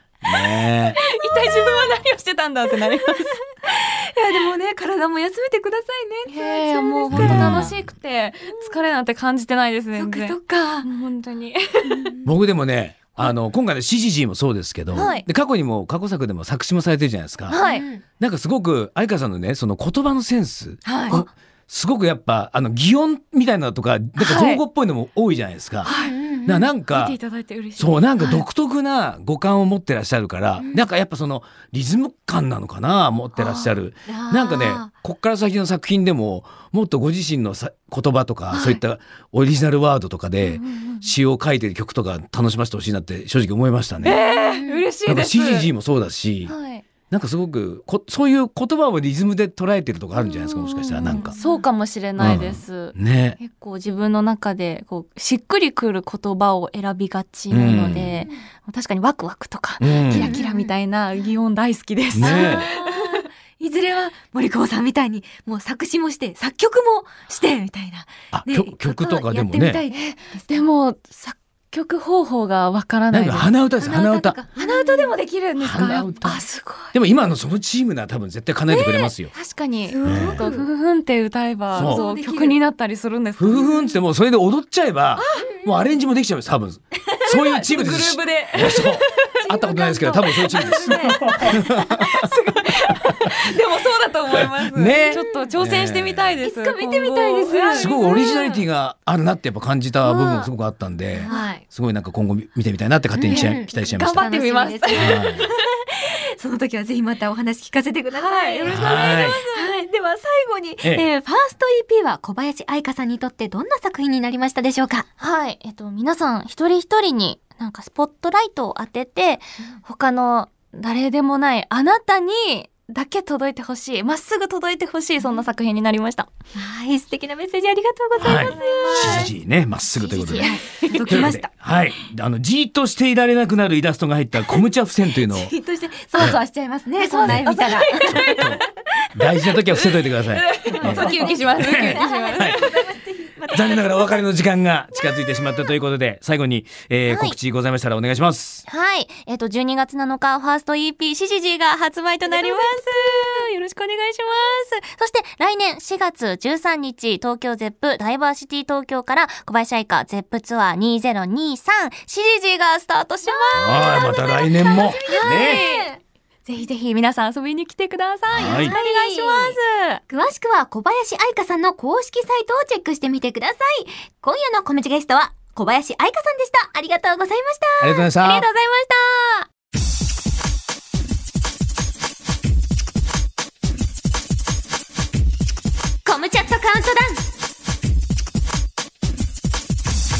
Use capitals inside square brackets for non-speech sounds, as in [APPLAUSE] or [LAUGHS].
ねえ一体自分は何をしてたんだってなりますいやでもね体も休めてくださいねへえもう本当楽しくて疲れなんて感じてないですねそっかそっもかう本当に僕でもね、あの、今回の CGG もそうですけど、はいで過去にも過去作でも作詞もされてるじゃないですか。はいうんなんかすごく、愛花さんのね、その言葉のセンス。はいこすごくやっぱ、あの、擬音みたいなのとか、なんかはい造語っぽいのも多いじゃないですか。うんななん見かてい、ただいて嬉しいそう、なんか独特な五感を持ってらっしゃるから、なんかやっぱその、リズム感なのかな、持ってらっしゃる。なんかねあ、こっから先の作品でも、もっとご自身のさ言葉とか、そういったオリジナルワードとかで、詩を書いてる曲とか楽しませてほしいなって正直思いましたね。嬉しないんかです CGG もそうだし、はいなんかすごくこそういう言葉をリズムで捉えてるとこあるんじゃないですかもしかしたらなんか。そうかもしれないです。ね。結構自分の中でこうしっくりくる言葉を選びがちなので、確かにワクワクとか、うんキラキラみたいな擬音大好きです。ね [LAUGHS] いずれは森久保さんみたいにもう作詞もして作曲もしてみたいな、あ、ね曲曲とかでやもってね。みたいですでも作曲方法がわからなないんでかす。鼻歌です鼻歌と。か鼻歌でもできるんですか鼻歌あすごいでも今のそのチームなら多分絶対叶えてくれますよ。確かに。すごふくふふんって歌えばそうそうできる曲になったりするんですかふふふんってもうそれで踊っちゃえばもうアレンジもできちゃいます多分。そういうチームです。グルーいやそう。会ったことないですけど多分そういうチームです。プででもそうだと思いますねちょっと挑戦してみたいですねいつか見てみたいです今後すごいオリジナリティがあるなってやっぱ感じた部分もすごくあったんで、はいすごいなんか今後見てみたいなって勝手に期うん待期待しちゃいまし頑張ってみます楽しみですた。はいその時はぜひまたお話聞かせてください、よろしくお願いしますはい。はい、では最後に、えええーファースト EP は小林愛香さんにとってどんな作品になりましたでしょうかはい。えっと、皆さん一人一人になんかスポットライトを当てて、他の誰でもないあなたにだけ届いてほしい。まっすぐ届いてほしい。そんな作品になりました。はい、素敵なメッセージありがとうございます。はい。じじね、まっすぐということで。届きました。はい。あの、じーっとしていられなくなるイラストが入ったコムチャ付箋というのを、きっとして、 [LAUGHS] そ [LAUGHS] わそわしちゃいますね、この絵見たら。大事な時は伏せといてください。ええ [LAUGHS] ウキウキします。ウキウキします。はい残念ながらお別れの時間が近づいてしまったということで、最後に、えーはい告知ございましたらお願いします。はい。えっと、12月7日、ファースト EP、シシジが発売となります。よろしくお願いします。そして、来年4月13日、東京ゼップダイバーシティ東京から、小林愛香ゼップツアー2023、シジジがスタートしまはい、また来年も。す。ね。はいぜひぜひ皆さん遊びに来てください。よはろいしくお願いしま詳す。しくは小林愛香さんの公式サイトをチェックしてみてください。今夜のコメチゲストは小林愛香さんでした。ありがとうございました。ありがとうございました。ありがとうございました。コムチャットカウントダウン